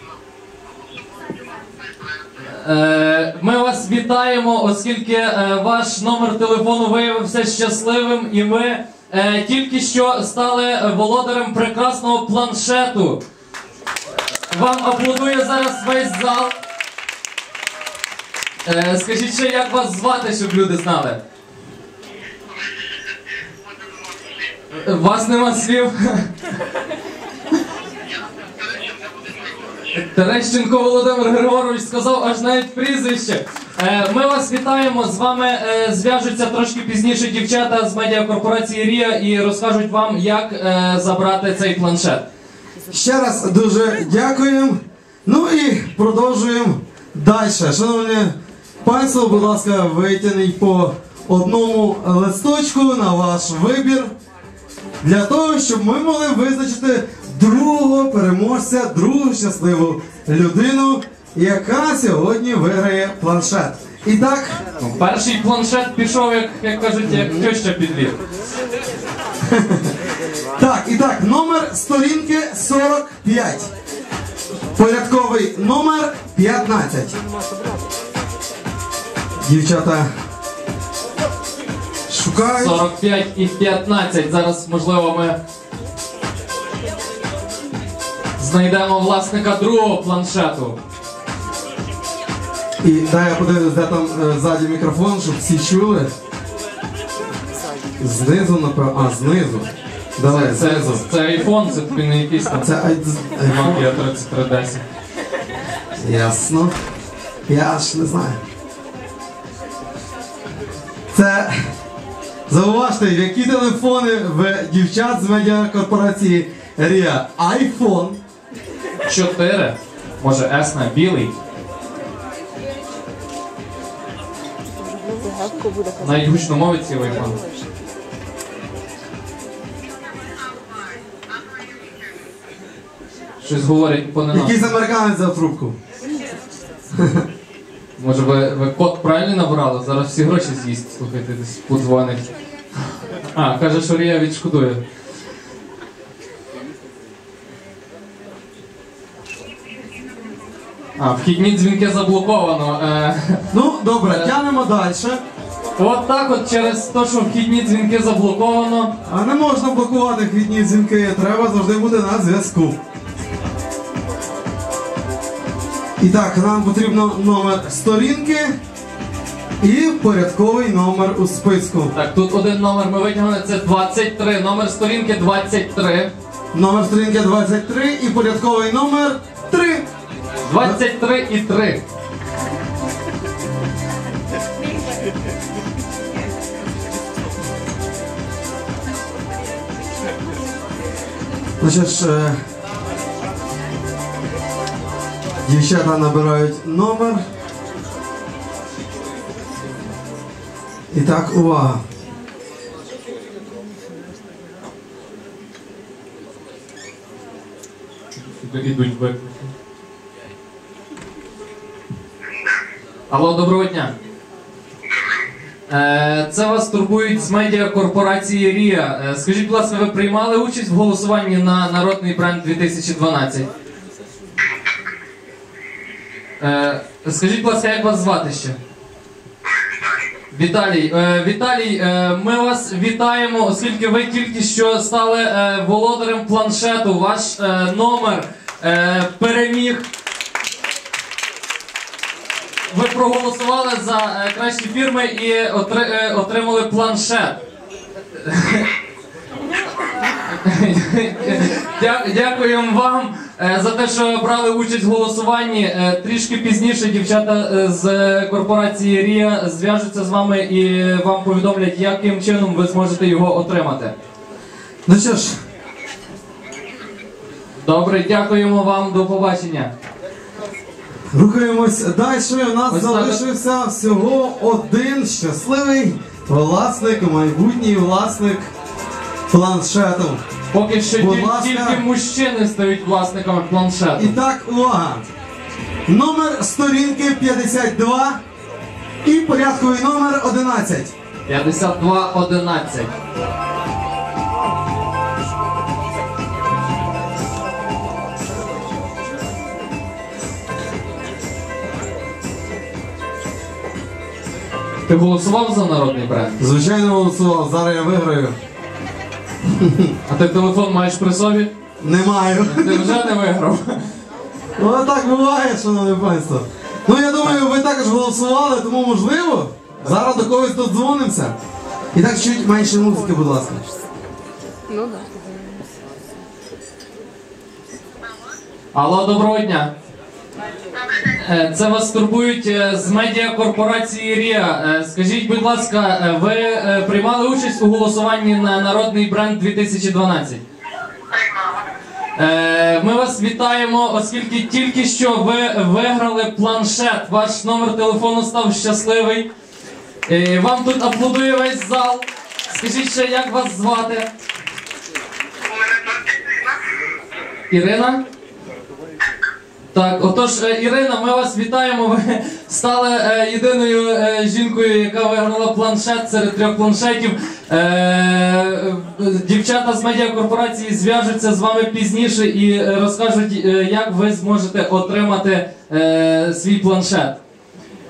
Е, Ми вас вітаємо, оскільки ваш номер телефону виявився щасливим, і е, тільки що стали володарем прекрасного планшету. Вам аплодує зараз весь зал. Е, скажіть ще, як вас звати, щоб люди знали? Вас нема слів. Терещенко Володимир Григорович сказав аж навіть прізвище. Е, ми вас вітаємо. З вами е, зв'яжуться трошки пізніше дівчата з медіакорпорації Рія і розкажуть вам, як забрати цей планшет. Ще раз дуже дякуємо. Ну і продовжуємо далі. Шановні панство, будь ласка, витягніть по одному листочку на ваш вибір. Для того, щоб ми могли визначити другого переможця, другу щасливу людину, яка сьогодні виграє планшет. І так, Перший планшет пішов, як, як кажуть, як теща під лід. так, і так, номер сторінки 45. Порядковий номер 15. Дівчата шукають. 45 і 15. Зараз, можливо, ми знайдемо власника другого планшету. І дай я подивлюсь, де там е, ззаді мікрофон, щоб всі чули. Знизу, напевно. А, знизу. Давай, Це, знизу. це iPhone, це тобі не якийсь там Це айфон. Nokia 3310. Ясно. Я аж не знаю. Зауважте, які телефони в дівчат з медіакорпорації Рія. iPhone. 4. Може S на білий. Навіть гучно мовить цей iPhone. Щось говорять по. Якийсь американець взяв трубку. Може ви, ви код правильно набрали? Зараз всі гроші з'їсть, слухайте, десь подзвонить. А, каже, що Рія відшкодує. А, вхідні дзвінки заблоковано. Е, Ну, добре, тянемо далі. от так от через те, що вхідні дзвінки заблоковано. А не можна блокувати квітні дзвінки, треба завжди бути на зв'язку. І так, нам потрібно номер сторінки і порядковий номер у списку. Так, тут один номер ми витягнули, це 23. Номер сторінки 23. Номер сторінки 23 і порядковий номер 3. 23 і 3. Значить, е, дівчата набирають номер. І так, увага. Алло, доброго дня. Е, Це вас турбують з медіакорпорації Рія. Е, Скажіть, будь ласка, ви приймали участь в голосуванні на народний бренд 2012? Е, Скажіть, будь ласка, як вас звати ще? Віталій, е, Віталій, е, ми вас вітаємо, оскільки ви тільки що стали володарем планшету. Ваш номер переміг. Ви проголосували за кращі фірми і отри- отримали планшет. Дя- Дякуємо вам за те, що брали участь в голосуванні. Е, Трішки пізніше дівчата е, з корпорації Рія зв'яжуться з вами і вам повідомлять, яким чином ви зможете його отримати. Ну що ж, Добре, дякуємо вам. До побачення. рухаємось далі. У нас Ось так. залишився всього один щасливий власник, майбутній власник планшету. Поки що Будь тіль- ласка. тільки мужчини стають власниками планшету. І так, увага! Номер сторінки 52 і порядковий номер 11. 5211. Ти голосував за народний бренд? Звичайно, голосував, зараз я виграю. А ти телефон маєш при собі? Не маю. Ти вже не виграв. Ну так буває, шановне панство. Ну я думаю, ви також голосували, тому можливо. Зараз до когось додзвонимося. І так чуть менше музики, будь ласка. Ну так. Алло, доброго дня. Е, Це вас турбують е, з медіакорпорації Ріа. Е, Скажіть, будь ласка, ви приймали участь у голосуванні на народний бренд 2012? Е, Ми вас вітаємо, оскільки тільки що ви виграли планшет. Ваш номер телефону став щасливий. Вам тут аплодує весь зал. Скажіть ще, як вас звати? Ірина? Так, отож, е, Ірина, ми вас вітаємо. Ви стали е, єдиною е, жінкою, яка виграла планшет серед трьох планшетів. Дівчата з медіакорпорації зв'яжуться з вами пізніше і розкажуть, як ви зможете отримати свій планшет.